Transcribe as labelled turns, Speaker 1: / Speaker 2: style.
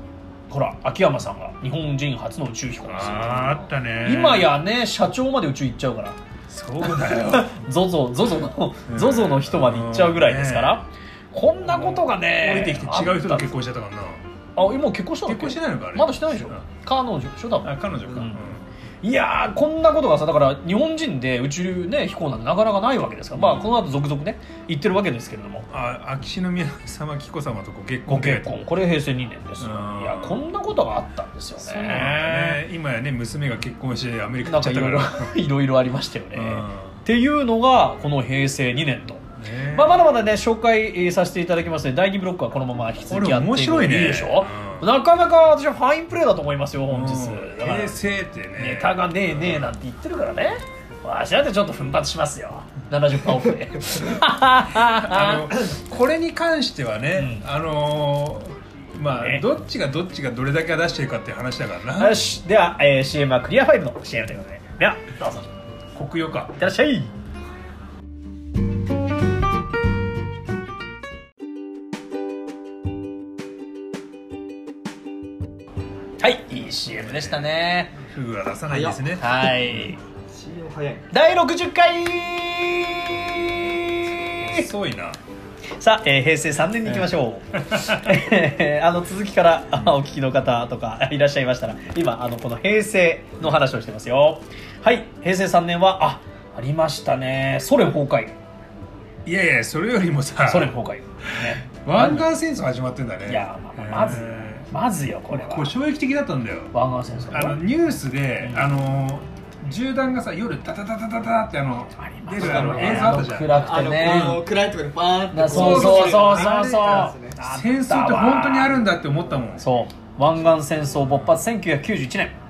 Speaker 1: ほら秋山さんが日本人初の宇宙飛行
Speaker 2: あ
Speaker 1: で
Speaker 2: ー
Speaker 1: すよ
Speaker 2: あーあったね
Speaker 1: 今やね社長まで宇宙行っちゃうから
Speaker 2: そうだ よ
Speaker 1: ZOZO ゾゾの
Speaker 2: うん
Speaker 1: ZOZO の人まで行っちゃうぐらいですから、
Speaker 2: ね
Speaker 1: こんなことがね
Speaker 2: 降りてきて違う人と結
Speaker 1: あっ
Speaker 2: 婚しちゃったからな
Speaker 1: たあ今結婚したんだっ
Speaker 2: 結
Speaker 1: け
Speaker 2: 婚してないのかあれ
Speaker 1: まだしてないでしょ
Speaker 2: うん
Speaker 1: 彼女でしょ多分
Speaker 2: あ彼女か、
Speaker 1: うんいやーこんなことがさだから日本人で宇宙、ね、飛行なんてなかなかないわけですから、まあ、この後続々ね行ってるわけですけれども
Speaker 2: あ秋篠宮様紀子様とご結
Speaker 1: ご
Speaker 2: 婚
Speaker 1: 結婚これ平成2年ですい
Speaker 2: うん
Speaker 1: やこんなことがあったんですよ
Speaker 2: そうなんだ
Speaker 1: ね
Speaker 2: ね今やね娘が結婚してアメリカ
Speaker 1: な
Speaker 2: 行
Speaker 1: ん
Speaker 2: っち
Speaker 1: か
Speaker 2: ゃっ
Speaker 1: い
Speaker 2: た
Speaker 1: ろ
Speaker 2: か
Speaker 1: いろ
Speaker 2: ら
Speaker 1: いろいろありましたよね、
Speaker 2: うん
Speaker 1: っていうのがこの平成2年と、
Speaker 2: ね
Speaker 1: まあ、まだまだね紹介えーさせていただきますので第2ブロックはこのまま引き続きやっていく
Speaker 2: これ面白いね
Speaker 1: いいでしょ、
Speaker 2: うん
Speaker 1: なかなか私はファインプレーだと思いますよ本日、
Speaker 2: うん
Speaker 1: だから
Speaker 2: 平成ってね
Speaker 1: ネタがねえねえなんて言ってるからねわしだってちょっと奮発しますよ70%オフで
Speaker 2: あのこれに関してはね、
Speaker 1: う
Speaker 2: あのーまあ、
Speaker 1: ね
Speaker 2: どっちがどっちがどれだけ出してるかっていう話だからな
Speaker 1: よしでは、えー、CM はクリアファイルの CM ということでではどうぞ
Speaker 2: 国用か
Speaker 1: いってらっしゃいはいいい CM でしたね
Speaker 2: フグは出さないですね
Speaker 1: はい
Speaker 3: 仕様早い
Speaker 1: 第60回
Speaker 2: 遅いな
Speaker 1: さあ、えー平成3年に行きましょう、えーあの続きからあお聞きの方とか いらっしゃいましたら今あのこの平成の話をしてますよはい平成3年はあありましたねソ連崩壊
Speaker 2: いやいやそれよりもさ
Speaker 1: ソ連崩壊、ね、
Speaker 2: 湾岸戦争始まってんだね
Speaker 1: いや、まあまあまず、
Speaker 2: え
Speaker 1: まずよこれ
Speaker 2: ーこれ
Speaker 1: は
Speaker 2: 衝撃的だったんだよ
Speaker 1: 湾岸戦争
Speaker 2: あのニュースで、あの銃弾がさ夜ダダダダダダってあの
Speaker 1: ありま
Speaker 2: 出
Speaker 1: し
Speaker 2: るあ
Speaker 1: た
Speaker 2: の
Speaker 1: ね
Speaker 2: 映像あったじゃん
Speaker 1: 暗く
Speaker 3: あ
Speaker 1: て
Speaker 3: の、
Speaker 1: ね
Speaker 3: この暗いところでバーンってこ
Speaker 1: なそうそうそうそうそう
Speaker 3: あ
Speaker 1: あ
Speaker 3: れ
Speaker 1: ったわ
Speaker 2: 戦争って本当にあるんだって思ったもん
Speaker 1: そう湾岸戦争勃発1991年